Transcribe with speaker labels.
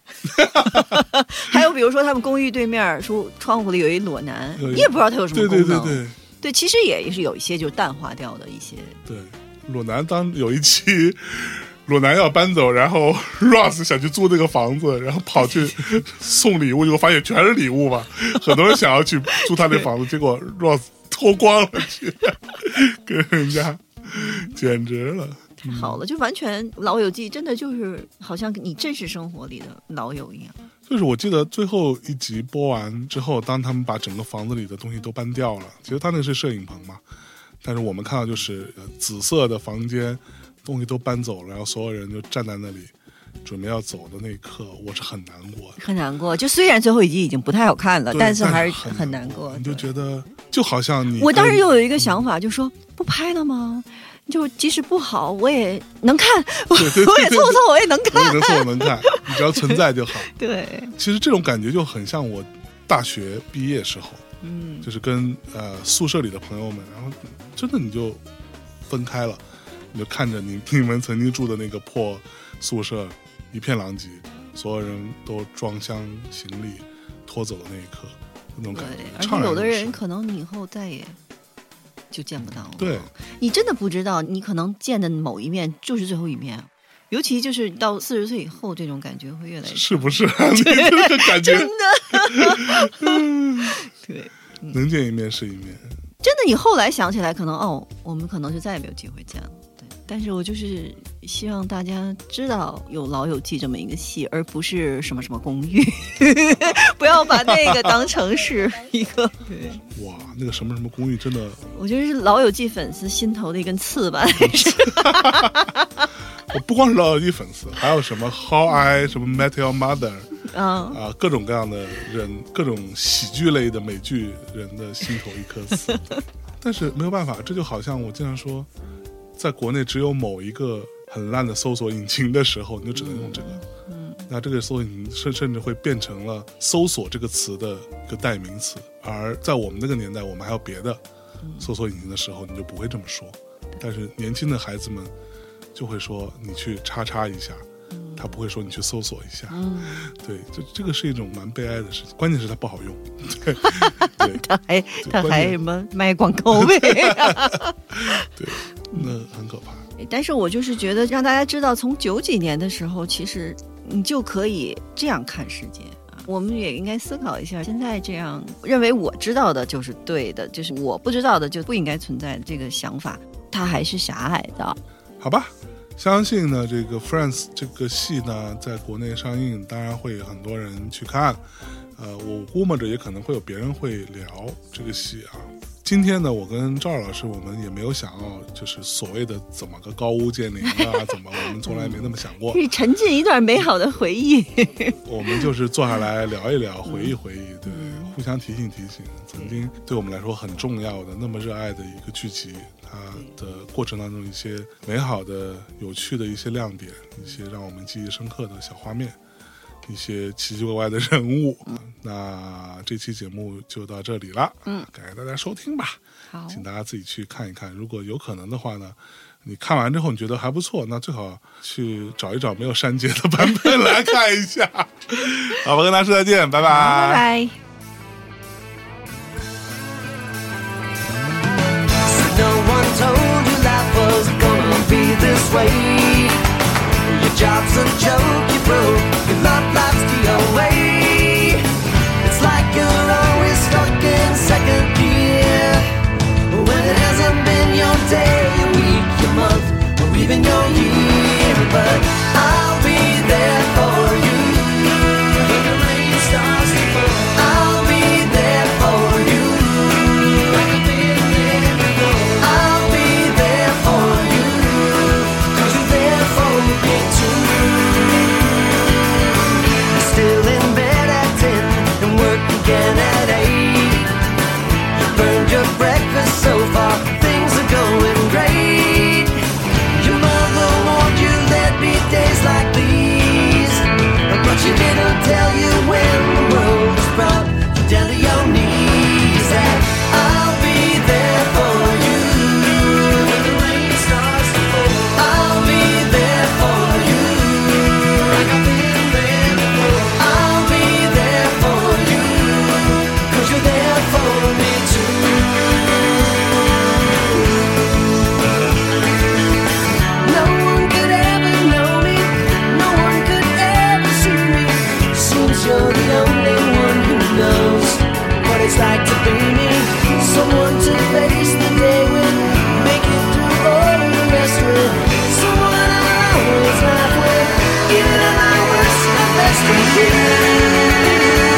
Speaker 1: 还有比如说，他们公寓对面儿说窗户里有一裸男，
Speaker 2: 有一
Speaker 1: 你也不知道他有什么
Speaker 2: 对
Speaker 1: 功
Speaker 2: 对
Speaker 1: 能。
Speaker 2: 对对
Speaker 1: 对其实也是有一些就淡化掉的一些。
Speaker 2: 对，裸男当有一期， 裸男要搬走，然后 Ross 想去租那个房子，然后跑去 送礼物，结果发现全是礼物嘛， 很多人想要去租他那房子，结果 Ross 脱光了去 跟人家，简直了。
Speaker 1: 太好了，就完全老友记，真的就是好像你真实生活里的老友一样。
Speaker 2: 就是我记得最后一集播完之后，当他们把整个房子里的东西都搬掉了，其实他那个是摄影棚嘛，但是我们看到就是呃紫色的房间，东西都搬走了，然后所有人就站在那里，准备要走的那一刻，我是很难过的。
Speaker 1: 很难过，就虽然最后一集已经不太好看了，
Speaker 2: 对
Speaker 1: 呃但是还是
Speaker 2: 很
Speaker 1: 很
Speaker 2: 难
Speaker 1: 难过。
Speaker 2: 你就
Speaker 1: 对
Speaker 2: 觉得就好像你嗯
Speaker 1: 我当时
Speaker 2: 跟
Speaker 1: 又有一个想法，就说不拍了吗？就即使不好，我也能 看，我
Speaker 2: 对对对
Speaker 1: 我也凑凑，我也能
Speaker 2: 我
Speaker 1: 看。
Speaker 2: 能做我能看，你只要存在就好。
Speaker 1: 对，
Speaker 2: 其实这种感觉就很像我大学毕业时候，
Speaker 1: 嗯，
Speaker 2: 就是跟呃宿舍里的朋友们，然后真的你就分开了，你就看着你你们曾经住的那个破宿舍一片狼藉，所有人都装箱行李拖走的那一刻，那种
Speaker 1: 对
Speaker 2: 嗯感觉。。
Speaker 1: 而且
Speaker 2: 怅然
Speaker 1: 有的
Speaker 2: 若
Speaker 1: 人
Speaker 2: 失
Speaker 1: 可能你以后再也就见不到了。
Speaker 2: 对，
Speaker 1: 你真的不知道，你可能见的某一面就是最后一面。尤其就是到四十岁以后，这种感觉会越来越
Speaker 2: 是 不是？你这个感觉
Speaker 1: 真的，对，
Speaker 2: 能见一面是一面，
Speaker 1: 真的，你后来想起来，可能哦，我们可能就再也没有机会见了。对，但是我就是希望大家知道有《老友记》这么一个戏，而不是什么什么公寓，不要把那个当成是一个。对，
Speaker 2: 哇，那个什么什么公寓真的，
Speaker 1: 我觉得是《老友记》粉丝心头的一根刺吧，是
Speaker 2: 我不光是老友记粉丝，还有什么 How I 什么 Met Your Mother
Speaker 1: 啊，
Speaker 2: 啊，各种各样的人，各种喜剧类的美剧人的心头一颗刺。但是没有办法，这就好像我经常说，在国内只有某一个很烂的搜索引擎的时候，你就只能用这个。那这个搜索引擎甚甚至会变成了搜索这个词的一个代名词，而在我们那个年代，我们还有别的搜索引擎的时候，你就不会这么说。但是年轻的孩子们就会说你去叉叉一下，他不会说你去搜索一下。
Speaker 1: 嗯
Speaker 2: 对，就这个是一种蛮悲哀的事情，关键是它不好用。对，对，
Speaker 1: 他还他
Speaker 2: 关
Speaker 1: 还
Speaker 2: 键
Speaker 1: 什么卖广告位。
Speaker 2: 对，那很可怕。
Speaker 1: 但是我就是觉得让大家知道，从九几年的时候，其实你就可以这样看世界。啊。我们也应该思考一下，现在这样认为我知道的就是对的，就是我不知道的就不应该存在的这个想法，它还是狭隘的。
Speaker 2: 好吧，相信呢，这个《Friends》这个戏呢，在国内上映，当然会有很多人去看。呃，我估摸着也可能会有别人会聊这个戏啊。今天呢，我跟赵老师，我们也没有想要，就是所谓的怎么个高屋建瓴啊，怎么我们从来没那么想过。
Speaker 1: 是沉浸一段美好的回忆。
Speaker 2: 我们就是坐下来聊一聊，回忆回忆，对，互相提醒提醒，曾经对我们来说很重要的、那么热爱的一个剧集，它的过程当中一些美好的、有趣的一些亮点，一些让我们记忆深刻的小画面，一些奇奇怪怪的人物。那这期节目就到这里了，
Speaker 1: 嗯，
Speaker 2: 感谢大家收听吧，
Speaker 1: 好
Speaker 2: 请大家自己去看一看，如果有可能的话呢。你看完之后你觉得还不错，那最好去找一找没有删节的版本来看一 下。好，我跟大家说再见，拜拜。
Speaker 1: 拜拜。
Speaker 3: No one told you life was gonna be this way. Your job's a joke, you broke, your love life's the away. It's like you're always stuck in second gear. When it hasn't been your day, your week, your month, or even your year. But I'll be there for you. When the rain starts to fall, I'll be there for you. Like I've been there before. I'll be there for you. 'Cause you're there for me too. Still in bed at 10 and work again at 8. You burned your breakfast so far, things are going great. Your mother warned you there'd be days like these. But she didn't tell you when the world was brought you down to your knees. And I'll be there for you. When the rain starts to fall, I'll be there for you. Like I've been there before. I'll be there for you. Cause you're there for me too. No one could ever know me. No one could ever see me. Seems you're the only one who knows what it's like to be me. Someone to face the day with, make it through all the rest with. Someone I always laugh with, even at my worst, my best with you.